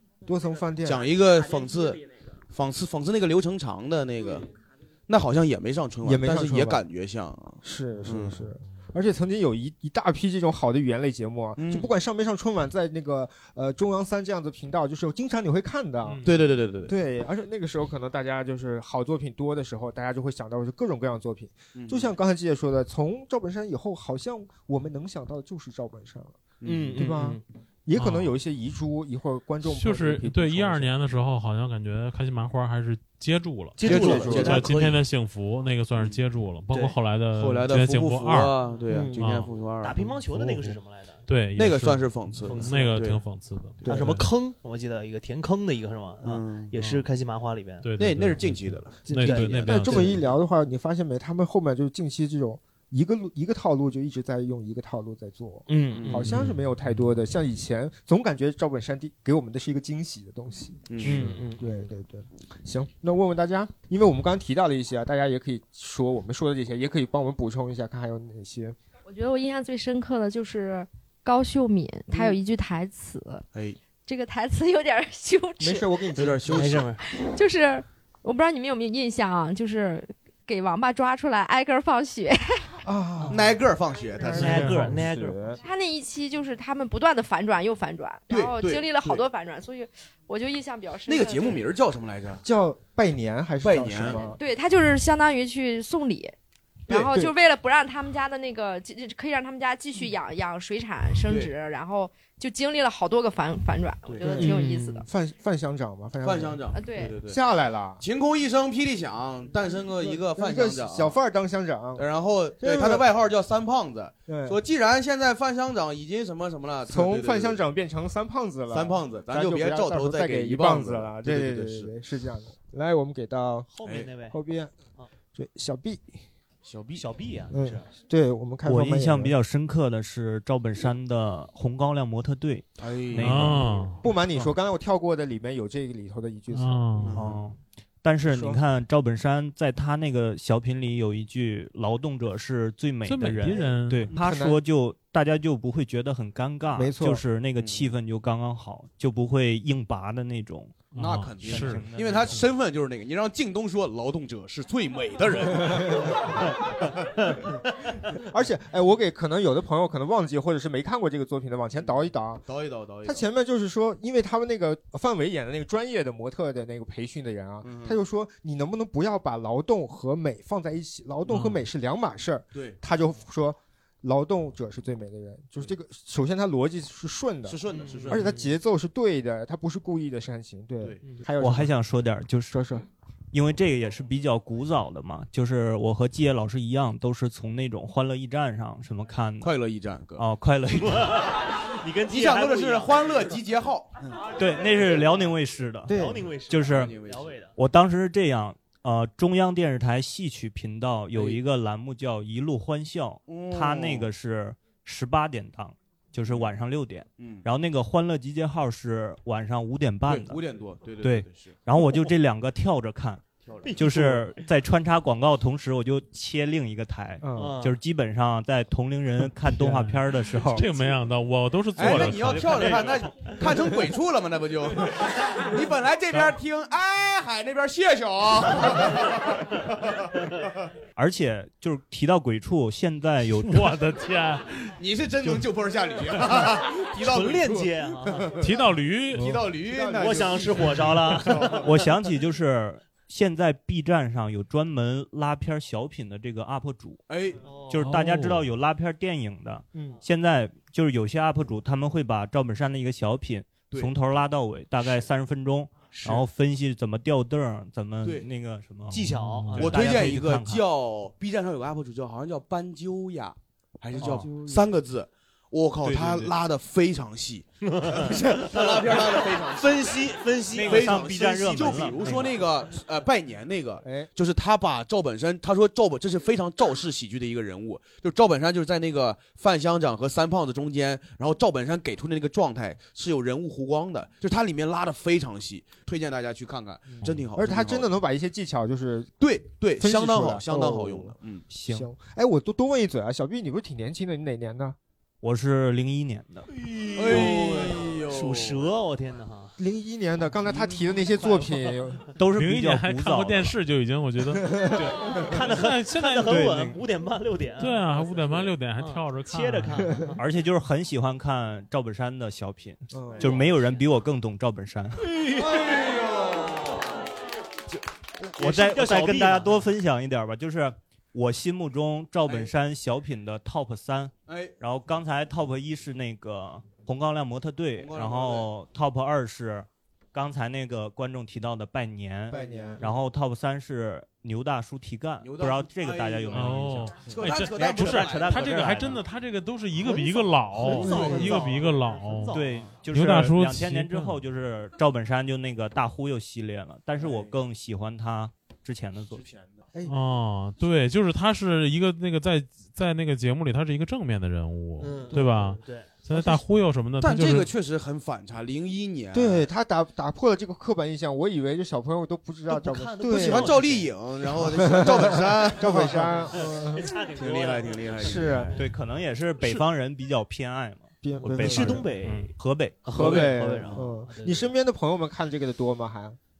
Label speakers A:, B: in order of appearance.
A: 多层饭店，
B: 讲一个讽刺，讽刺讽刺那个流程长的那个，那好像也没上春晚，
A: 也没上
B: 但是
A: 春
B: 也
A: 晚
B: 感觉像啊
A: 是是
B: 嗯
A: 是。而且曾经有一一大批这种好的语言类节目啊，
B: 嗯
A: 就不管上没上春晚，在那个呃中央三这样子频道，就是经常你会看的。
C: 嗯
B: 对对对对对对，
A: 对，而且那个时候可能大家就是好作品多的时候，大家就会想到是各种各样的作品。
B: 嗯
A: 就像刚才季姐说的，从赵本山以后，好像我们能想到的就是赵本山了，
B: 嗯
A: 对吧？
D: 嗯
A: 也可能
C: 啊
A: 有一些遗珠，一会儿观众朋
C: 就
A: 友
C: 是
A: 可以
C: 对
A: 补充
C: 一二
A: 下
C: 年的时候，好像感觉开心麻花还是接住了。
D: 接
B: 住
D: 住
B: 了
D: 了，
B: 接
D: 觉
B: 住
D: 得
B: 了
D: 还
C: 就
D: 可
C: 今天
D: 以
C: 的幸福那个算是接住了，包括
D: 对
C: 后来的
B: 后来
C: 今
B: 的
C: 天
B: 服
C: 幸
B: 不
C: 福
B: 服
C: 二，
B: 啊？对呀
A: 嗯，
B: 今 天
C: 啊
B: 服不服二
D: 打乒乓球的那个是什么来着？
C: 对，
B: 那
C: 也
B: 个算
C: 是
B: 是讽刺，
D: 讽刺
C: 那个
B: 对
C: 挺讽刺的，
D: 叫
B: 对
D: 什么坑？我记得一个填坑的一个是吗？啊，
B: 嗯，
D: 也是开心麻花里边。
C: 对，
B: 那
C: 对
B: 那
C: 对
B: 是近期的了，
C: 那
D: 这
C: 对
D: 个
C: 那边
A: 但这么一聊的话，你发现没？他们后面就是近期这种一个路一个套路，就一直在用一个套路在做，
D: 嗯嗯
A: 好像是没有太多的。像以前总感觉赵本山第给我们的是一个惊喜的东西。
B: 嗯，
D: 嗯嗯，
A: 对对对，行，那问问大家，因为我们刚刚提到了一些啊，大家也可以说我们说的这些，也可以帮我们补充一下，看还有哪些。
E: 我觉得我印象最深刻的就是高秀敏，她有一句台词，
B: 嗯哎，
E: 这个台词有点儿羞耻。
A: 没事，我给你
B: 有
A: 指
B: 点羞
D: 没事
B: 耻。
D: 没事，
E: 就是我不知道你们有没有印象啊，就是给王八抓出来挨个儿放血。
A: 啊。
B: 挨个儿放血，他是
D: 挨个挨个
E: 他那一期就是他们不断的反转又反转，
B: 对
E: 然后
B: 对
E: 经历了好多反转，所以我就印象比较深。
B: 那个节目，名儿叫什么来着？
A: 叫拜年还是
B: 拜
A: 叫
B: 年
A: 什么？
E: 对他就是相当于去送 礼。
B: 对
E: 然后
A: 对
E: 就为了不让他们家的那个，就就可以让他们家继续养养水产生殖，然后就经历了好多个反反转，我觉得
A: 对
E: 挺有意思的。
A: 范范乡长吗？范
B: 范乡
A: 乡
B: 长
E: 啊，
B: 对
E: 对，
B: 对对，
A: 下来了，
B: 晴空一声霹雳响，诞生了一个啊范乡长。
A: 小范儿当乡长，
B: 然后
A: 对
B: 对他的外号叫三胖子，
A: 对，
B: 说既然现在范乡长已经什么什么了，
A: 从
B: 对
A: 范乡长变成三胖子了，
B: 三胖子，
A: 咱
B: 就别
A: 别
B: 照
A: 头
B: 头
A: 再
B: 给
A: 一
B: 棒
A: 子了。啊
B: 对
A: 对
B: 对
A: 对
B: 是哎
A: 对，是这样的。来，我们给到
D: 后面那位
A: 后边
D: 啊，
A: 对小 B，
B: 小 B
D: 小 B 啊，
A: 嗯
D: 是
A: 对我们看
F: 我印象比较深刻的是赵本山的《红高粱模特队
B: 哎
F: 那
B: 呀
F: 个
C: 啊
A: 不瞒你说，刚才我跳过的里面有这个里头的一句词，嗯
C: 啊，》
F: 哦。但是
A: 说
F: 你看，赵本山在他那个小品里有一句“劳动者是最美
C: 最
F: 的
C: 美的
F: 人”，
C: 人，
F: 对
D: 嗯
F: 他
A: 很难
F: 说就大家就不会觉得很尴尬，
A: 没错
F: 就是那个
A: 嗯
F: 气氛就刚刚好，就不会硬拔的那种。
B: 那
C: 啊
B: 肯定
C: 是，
F: 的
B: 因为他身份就是那个，你让靳东说劳动者是最美的人，
A: 而且哎，我给可能有的朋友可能忘记或者是没看过这个作品的，往前倒一倒啊，
B: 倒一倒倒一
A: 他
B: 倒，
A: 前面就是说，因为他们那个范伟演的那个专业的模特的那个培训的人啊，
B: 嗯
A: 他就说你能不能不要把劳动和美放在一起，劳动和美是两码事儿。
B: 嗯对，
A: 他就说，劳动者是最美的人，就是这个。首先，他逻辑是顺的
B: 是，顺的，是顺
A: 而且
B: 的。
A: 他节奏是对的，他不是故意的煽情。对，
B: 对，
A: 还有
F: 我
A: 什么
F: 还想说点儿，就是
A: 说说，
F: 因为这个也是比较古早的嘛，就是我和季野老师一样，都是从那种《欢乐驿站》上什么看的。
B: 快乐驿站哥，
F: 哦，快乐驿站，
D: 你跟
B: 你
D: 吉
B: 想
D: 祥
B: 说的是《欢乐集结号
F: 对，那是辽宁卫视的。
A: 对
D: 辽宁卫视，
F: 就》，
B: 辽
F: 是
B: 宁卫视
D: 辽卫的，
F: 我当时是这样，呃，中央电视台戏曲频道有
B: 哎
F: 一个栏目叫《一路欢笑》，
B: 哦
F: 它那个，是十八点档，就是晚上六点，
B: 嗯，
F: 然后那个《欢乐集结号》是晚上五点半
B: 五
F: 的，
B: 点多，对对，是
F: 然后我就这两个跳着看，
B: 跳着，
F: 就是在穿插广告同时，我就切另一个台。
A: 嗯，
B: 啊
F: 就是基本上在同龄人看动画片儿的时候
C: 这个没想到，我都是坐
B: 哎，那
C: 着
B: 你要
C: 看。
B: 跳着看，那看成鬼畜了吗？那不就， 你本来这边听哎海，那边谢谢啊，
F: 而且就是提到鬼畜，现在 有
C: 我的天！啊
B: 你是真能就坡下驴，啊 提到
D: 纯
B: 鬼
D: 链
B: 畜，
D: 接 啊！嗯
C: 提到驴，
B: 提到驴，那
D: 我
B: 就
D: 想是火烧 了，
F: 我想起就是现在 B 站上有专门拉片儿小品的这个 UP 主，
B: 哎，
F: 就是大家知道有拉片儿电影的，
A: 嗯，
F: 现在就是有些 UP 主他们会把赵本山的一个小品
B: 对
F: 从头拉到尾，大概三十分钟，然后分析怎么吊凳儿，怎么
B: 对
F: 那个什么
D: 技巧
A: 啊
F: 嗯，
B: 我
F: 大
B: 推
F: 家可
B: 荐
F: 以
B: 一
F: 去
B: 个
F: 看看
B: 叫 B 站上有个 UP 主叫好像叫斑鸠呀，还是叫
A: 哦
B: 三个字。我靠，
F: 对对
B: 他
F: 对
B: 拉的非常 细，他拉片拉的非常
D: 分
B: 细，
D: 析分析，
F: 那个
B: 非
F: 上
B: 常
F: B 站
B: 深
F: 热
B: 细就
F: 门
B: 比
F: 了
B: 如说那个呃拜年那个，
A: 哎，
B: 就是他把赵本山，他说赵本这是非常赵氏喜剧的一个人物，就是赵本山就是在那个范乡长和三胖子中间，然后赵本山给出的那个状态是有人物弧光的，就是他里面拉的非常细，推荐大家去看看，
F: 嗯
B: 真挺好。
A: 而且他
B: 挺
A: 真
B: 好
A: 的能把一些技巧就是
B: 对对，
A: 分析
B: 相当
A: 出来
B: 好，相当好
A: 哦
B: 用的，嗯，
F: 行，，
A: 哎，我多多问一嘴啊，小 B，你不是挺年轻的，你哪年的？哎
F: 我是零一年的，
B: 哎呦
D: 属蛇，啊我天哪！哈
A: 零一年的，刚才他提的那些作品，
F: 都是
C: 零
F: 比
C: 一
F: 较
C: 年还
F: 古
C: 看
F: 早
C: 过电
F: 的。
C: 视就已经，我觉得
D: 看得
C: 现
D: 很
C: 在现
D: 看
C: 在
D: 得很
F: 对
D: 稳
F: 那，
D: 五点半六点，
C: 对啊，还五点半六点还
F: 嗯
C: 跳着看，
D: 切着看，啊
F: 而且就是很喜欢看赵本山的小品，
A: 嗯，
F: 就是没有人比我更懂赵本山。
B: 哎
F: 我再我再跟大家多分享一点吧，就是我心目中赵本山小品的 top 三，
B: 哎，
F: 然后刚才 top 一是那个红高粱模特队
B: 红，高
F: 然
B: 粱
F: 后 top 二是刚才那个观众提到的拜年，
A: 拜年，
F: 然后 top 三是牛大叔提干，
B: 牛
F: 不
B: 大
F: 知道
B: 叔
F: 这个大家有没有印象？
C: 哦，
B: 扯
C: 哎
B: 淡
C: 这
B: 扯淡
F: 不是
B: 扯淡
F: 扯淡
C: 他这个还真的，他这个都是一个比一个老
D: 很早很，早
C: 一个比一个老。
D: 很早
F: 对，就是
C: 牛大叔
F: 两千年
C: 提
F: 之
C: 干
F: 后，就是赵本山就那个大忽悠系列了，但是我更喜欢他之前的作品。
C: 哦，对，就是他是一个那个在在那个节目里，他是一个正面的人物，
A: 嗯
C: 对吧？
D: 对，
C: 现在大忽悠什么的，
B: 但
C: 他就
B: 这
C: 是
B: 个确实很反差，零一年，
A: 对他打打破了这个刻板印象，我以为这小朋友都不知道
D: 都
A: 赵本
D: 不看都
A: 对
D: 不
B: 喜欢赵丽 颖，然后喜欢赵本山，
A: 赵本山，嗯
D: 差挺
B: 挺厉害，挺厉害，
A: 是
F: 对，可能也是北方人比较偏爱嘛。
A: 边
F: 我北
A: 北
F: 方
A: 方
D: 是
F: 人
D: 东北
F: 嗯河北
D: 啊
A: 河
D: 河北河
A: 北
D: 北人啊
A: 嗯
D: 啊对，
A: 你身边的朋友们看这个的多吗？还